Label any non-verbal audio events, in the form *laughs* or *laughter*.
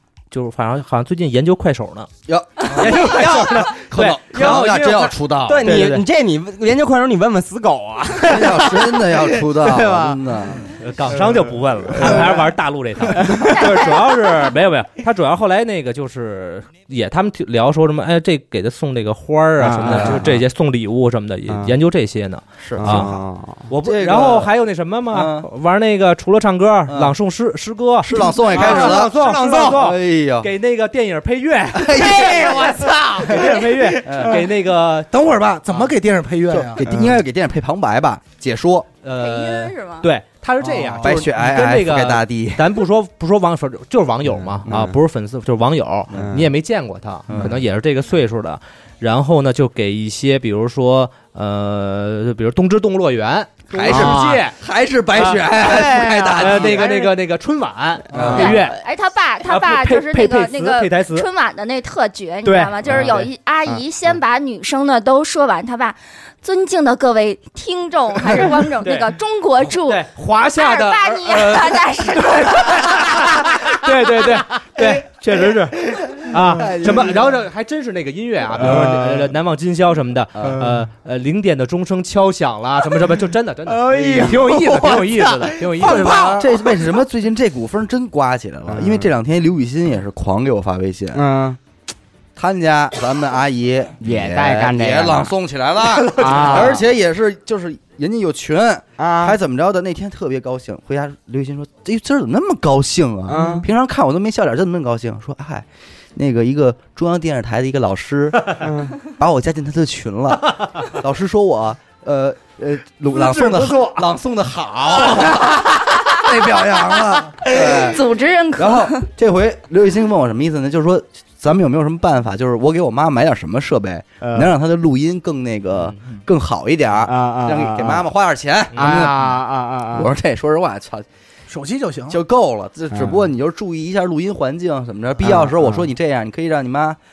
就是反正好像最近研究快手呢，哟，研究快手呢，可能可对然后能要因为真要他出道，对对港商就不问了，他们还是玩大陆这套。就是主要是没有没有，他主要后来那个就是也他们聊说什么，哎，这给他送这个花儿啊什啊么的，啊就这些送礼物什么的，也啊研究这些呢。是啊我不，这个然后还有那什么嘛，玩那个除了唱歌，嗯朗诵诗诗歌，诗朗诵也开始了啊，诗朗诵诗朗诵哎呦，给那个电影配乐，哎我操，给电影配乐，给那个等会儿吧，怎么给电影配乐呀就？给应该是给电影配旁白吧，解说，配呃音，是吗？对，他是这样，哦啊就白是雪你皑跟皑那覆盖大个。地，咱不说不说网粉，就是网友嘛嗯啊，嗯不是粉丝，就是网友。你也没见过他，嗯可能也是这个岁数的。然后呢，就给一些，比如说，呃，比如《东之动物乐园》，还是世界，还是白雪皑皑覆盖呃，大那地，哎个那个那个春晚啊配对乐，哎，他爸他啊爸配就是那配个配那词个配台词，春晚的那特绝，你知对啊道吗？就是有一阿姨先把女生的都说完，她把尊敬的各位听众还是观 *laughs* 众，对那个中国驻对华阿夏尔的呃巴尼亚大使 *laughs* 对对对对，确实是啊太，什么牛？逼了然后这还真是那个音乐啊，比如说嗯呃《难忘今宵》什么的，呃呃，零点的钟声敲响啦，什么什么，就真的真的，哎呀挺有意思，挺有意思的，挺有意思的。这为什么最近这股风真刮起来了？嗯因为这两天刘雨欣也是狂给我发微信，嗯他们家咱们阿姨也在干这个也朗诵起来了， *laughs* 啊而且也是就是人家有群，啊还怎么着的？那天特别高兴，回家刘雨欣说：“哎，今儿怎么那么高兴啊？嗯平常看我都没笑脸，这怎么那么高兴？”说：“嗨，那个一个中央电视台的一个老师 *laughs* 嗯把我加进他的群 *laughs* 了，老师说我呃呃朗诵的好， *laughs* 朗诵的好， *laughs* 被表扬了，对组织认可啊然后这回刘雨欣问我什么意思呢？就是说咱们有没有什么办法？就是我给我妈买点什么设备，能让她的录音更那个更好一点嗯啊儿，啊，让给妈妈花点钱。啊啊啊我说啊这说实话，操，手机就行。就够了。这只不过你就是注意一下录音环境怎么嗯着，必要的时候我说你这样，你可以让你妈